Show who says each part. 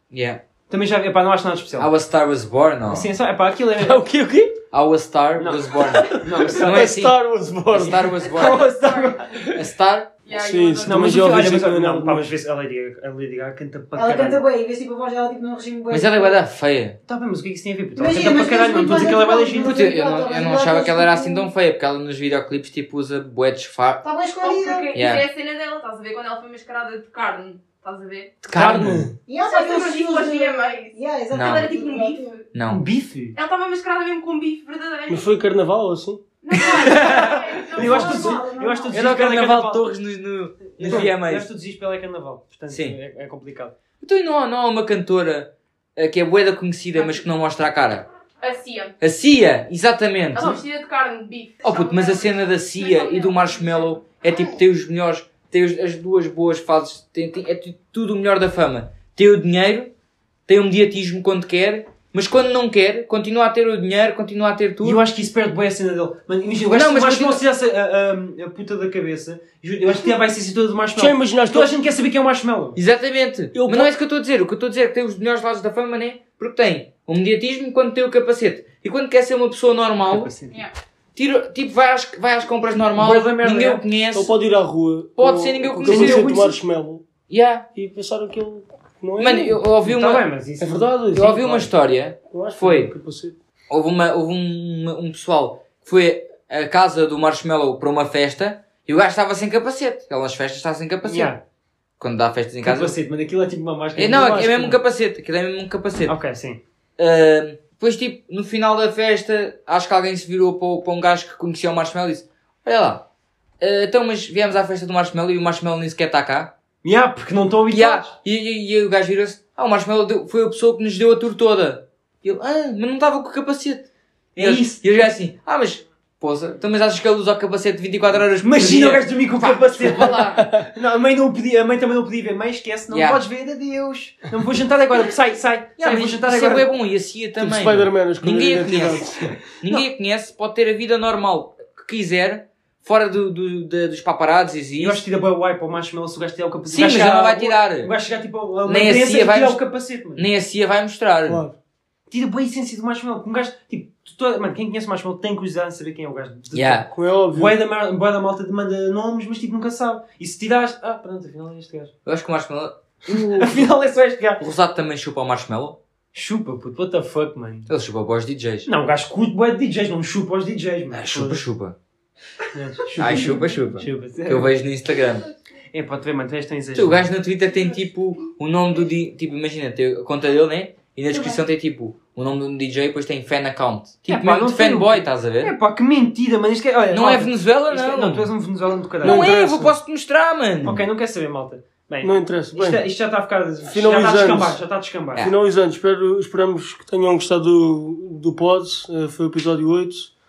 Speaker 1: Yeah.
Speaker 2: Também já vi, epá, não acho nada
Speaker 3: Ah,
Speaker 2: especial.
Speaker 1: Our Star Was Born, ou?
Speaker 2: Sim, só, epá, aquilo é.
Speaker 3: o quê? O quê?
Speaker 1: Our Star
Speaker 2: Não.
Speaker 1: Was Born.
Speaker 2: Não, mas-
Speaker 1: Não é assim.
Speaker 3: Star Wars
Speaker 1: A
Speaker 3: Born.
Speaker 1: Star Was Born. A Star?
Speaker 4: Yeah,
Speaker 3: Sim,
Speaker 4: eu
Speaker 3: sim.
Speaker 4: adoro.
Speaker 2: Não,
Speaker 3: Também
Speaker 2: mas
Speaker 3: já
Speaker 2: eu
Speaker 3: ouvi
Speaker 2: olha,
Speaker 3: dizer
Speaker 2: mas,
Speaker 3: que
Speaker 2: não,
Speaker 3: não-
Speaker 2: pá, mas vê-se a Lady, a Lady Gaga canta para
Speaker 4: Ela canta
Speaker 2: caralho.
Speaker 4: bem, vês tipo a voz dela tipo num regime bem.
Speaker 1: Mas ela é bué da feia.
Speaker 2: Tá bem, mas o que é que isso tem a ver? puto? Ela
Speaker 4: Imagina,
Speaker 2: canta para
Speaker 4: mas
Speaker 2: caralho, não
Speaker 4: vês
Speaker 2: estou a dizer
Speaker 4: muito
Speaker 2: que ela é bela
Speaker 4: bem
Speaker 2: gente.
Speaker 4: no
Speaker 1: Puta, eu não, eu não achava que ela era assim tão feia, porque ela nos videoclipes tipo usa bué de disfarce.
Speaker 4: Está Tá bem
Speaker 5: Porque
Speaker 4: escolhida.
Speaker 5: isso é a cena dela, estás a ver? Quando ela foi mascarada de carne, estás a
Speaker 1: De
Speaker 5: ver?
Speaker 3: Hum.
Speaker 1: carne?
Speaker 4: E ela
Speaker 5: Só
Speaker 4: faz
Speaker 5: que uma
Speaker 4: aqueles filmes de-
Speaker 5: tipologia mais.
Speaker 4: Yeah, exato.
Speaker 1: Não.
Speaker 5: Ela era tipo um bife.
Speaker 2: Um
Speaker 1: Não.
Speaker 2: bife?
Speaker 5: Ela estava mascarada mesmo com um bife, verdadeiramente.
Speaker 3: Mas foi carnaval ou assim?
Speaker 5: Não, não, não,
Speaker 2: Eu acho que
Speaker 4: não,
Speaker 2: tu
Speaker 4: não,
Speaker 2: dizes-
Speaker 4: não,
Speaker 2: eu acho que tu
Speaker 4: não.
Speaker 2: dizes
Speaker 1: Era o
Speaker 2: que ela é
Speaker 1: Carnaval de
Speaker 2: carnaval.
Speaker 1: Torres no, no, nos
Speaker 2: Não, Eu acho
Speaker 1: VMAs.
Speaker 2: que tu dizes pela carnaval. Portanto,
Speaker 1: Sim.
Speaker 2: é é complicado.
Speaker 1: Então e não, há- não há uma cantora eh, que é bué da conhecida, mas que não mostra a cara?
Speaker 5: A Cia.
Speaker 1: A Ah, Cia, exatamente.
Speaker 5: Ela estava vestida de carne, de bife.
Speaker 1: Oh puto, mas a cena da Cia e do Marshmallow é tipo, tem os melhores, tem os- as duas boas fases, tem, tem- é tu- tudo o melhor da fama. Tem o dinheiro, tem o mediatismo quando quer, mas quando não quer, continua a ter o dinheiro, continua a ter
Speaker 2: E eu
Speaker 1: tudo.
Speaker 2: acho que isso perde bem a cena dele. Mano, imagina, eu
Speaker 1: Não,
Speaker 2: acho, não,
Speaker 1: mas
Speaker 2: mas acho que não se
Speaker 1: continua-
Speaker 2: tivesse a, a- a puta da cabeça. Juro, Eu acho que ela vai ser assim toda de
Speaker 3: Já
Speaker 2: marshmallow.
Speaker 3: imaginaste?
Speaker 2: Toda a gente quer saber quem é o marshmallow.
Speaker 1: Exatamente.
Speaker 3: Eu
Speaker 1: mas não é isso que eu estou a dizer. O que eu estou a dizer é que tem os melhores lados da fama, né? Porque tem o mediatismo quando tem o capacete. E quando quer ser uma pessoa normal, tira, tipo, vai às, vai às compras normal,
Speaker 2: Boa da merda,
Speaker 1: ninguém
Speaker 2: é.
Speaker 1: o conhece.
Speaker 3: Ele pode ir à rua.
Speaker 1: Pode
Speaker 3: com-
Speaker 1: ser, ninguém o
Speaker 3: com
Speaker 1: conhecia.
Speaker 3: camiseta
Speaker 1: Eu
Speaker 3: do
Speaker 1: conheci-
Speaker 3: Marshmallow
Speaker 1: Yeah.
Speaker 3: e pensaram que ele não é.
Speaker 1: Mano, eu ouvi
Speaker 2: Tá
Speaker 1: uma,
Speaker 2: bem, mas isso...
Speaker 3: É verdade.
Speaker 1: eu ouvi uma
Speaker 3: claro.
Speaker 1: história
Speaker 3: Eu acho que
Speaker 1: Foi.
Speaker 3: um capacete.
Speaker 1: houve, uma, houve um, uma- um pessoal que foi à casa do Marshmallow para uma festa e o gajo estava sem capacete. Ele nas festas está sem capacete.
Speaker 2: Yeah,
Speaker 1: Quando dá festas em casa.
Speaker 2: capacete, mano, aquilo é tipo uma máscara.
Speaker 1: É, não,
Speaker 2: Eu
Speaker 1: é
Speaker 2: acho
Speaker 1: mesmo um
Speaker 2: que-
Speaker 1: capacete. Aquilo é mesmo um capacete.
Speaker 2: Ok, sim.
Speaker 1: Ah, depois, tipo, no final da festa, acho que alguém se virou para, o- para um gajo que conhecia o Marshmallow e disse: Olha lá, ah, então, mas viemos à festa do Marshmallow e o Marshmallow nem sequer está cá.
Speaker 2: Yeah, porque não estão
Speaker 1: E,
Speaker 2: habituados.
Speaker 1: há- e, e, e o gajo virou-se: Ah, o Marshmallow deu- foi a pessoa que nos deu a tour toda. E ele: Ah, mas não estava com o capacete. E
Speaker 2: É
Speaker 1: eles-
Speaker 2: isso.
Speaker 1: E eles gajos assim: Ah, mas, poça, então, mas achas que ele usa o capacete 24 horas por
Speaker 2: Imagina o
Speaker 1: dia?
Speaker 2: gajo dormir com o capacete.
Speaker 1: Vá lá.
Speaker 2: Não, a mãe não o podia, a mãe também não podia ver. Mãe, esquece, não
Speaker 1: Yeah.
Speaker 2: podes ver, adeus. Não vou jantar agora, sai, sai.
Speaker 1: Yeah,
Speaker 2: sai, vou
Speaker 1: mas isso
Speaker 2: jantar
Speaker 1: é
Speaker 2: agora.
Speaker 1: bué bom e a CIA
Speaker 3: Tipo
Speaker 1: também.
Speaker 3: Spider-Man, as coisas
Speaker 1: Ninguém a
Speaker 3: de identidade.
Speaker 1: Ninguém a conhece, pode ter a vida normal que quiser, fora do, do, da- dos paparazzis e
Speaker 2: Eu acho
Speaker 1: isso.
Speaker 2: que tira bué wipe para o Marshmallow se o gajo tirar o capacete.
Speaker 1: Sim,
Speaker 2: O
Speaker 1: mas
Speaker 2: gajo
Speaker 1: ela
Speaker 2: chegar-
Speaker 1: não vai tirar.
Speaker 2: O gajo chegar tipo a uma
Speaker 1: Nem assim a
Speaker 2: criança
Speaker 1: Cia
Speaker 2: e
Speaker 1: vai-
Speaker 2: tirar o capacete, mano.
Speaker 1: Nem a CIA vai mostrar.
Speaker 3: Claro.
Speaker 2: Tira bué a essência do Marshmallow. Um gajo, tipo, tu- tu- mano, quem conhece o Marshmallow tem curiosidade em saber quem é o gajo. De-
Speaker 1: Yeah.
Speaker 3: Como é óbvio.
Speaker 2: Bué da, mar- bué da malta demanda nomes, mas tipo nunca sabe. E se tirares, ah, pronto, afinal é este gajo.
Speaker 1: Eu acho que o Marshmallow.
Speaker 2: Afinal é só este gajo.
Speaker 1: O Rosado também chupa o Marshmallow.
Speaker 2: Chupa, puto, what the fuck, mano.
Speaker 1: Ele chupa para os DJs.
Speaker 2: Não, o gajo curte bué de DJs, não chupa aos DJs, mano.
Speaker 1: Ah, chupa, chupa.
Speaker 2: chupa.
Speaker 1: Ai, chupa, chupa.
Speaker 2: Chupa,
Speaker 1: Que eu vejo no Instagram.
Speaker 2: É, pode ver, mano, tu és tão
Speaker 1: Tu, O
Speaker 2: exagerado.
Speaker 1: gajo no Twitter tem tipo o nome do di- Tipo, imagina, tem a conta dele, né? E na descrição tem tipo o nome de um DJ e depois tem fan account.
Speaker 2: É,
Speaker 1: Tipo,
Speaker 2: pá,
Speaker 1: mesmo
Speaker 2: não
Speaker 1: de
Speaker 2: tem-
Speaker 1: fanboy, estás a ver?
Speaker 2: É pá, que mentira, mano. Isto é, olha,
Speaker 1: não
Speaker 2: malta,
Speaker 1: é Venezuela,
Speaker 2: isto é-
Speaker 1: não.
Speaker 2: Não, tu és um venezuelano do caralho.
Speaker 1: Não,
Speaker 3: Não
Speaker 1: é,
Speaker 3: interessa.
Speaker 1: vou posso te mostrar, mano.
Speaker 2: Ok, não quer saber, malta. Bem,
Speaker 3: Não interessa. Bem,
Speaker 2: isto, é- isto já está a ficar. Já está a
Speaker 3: Finalizamos.
Speaker 2: descambar, já está a descambar.
Speaker 1: É.
Speaker 3: finalizando, espero, esperamos que tenham gostado do, do Pods. eh, foi o episódio 8.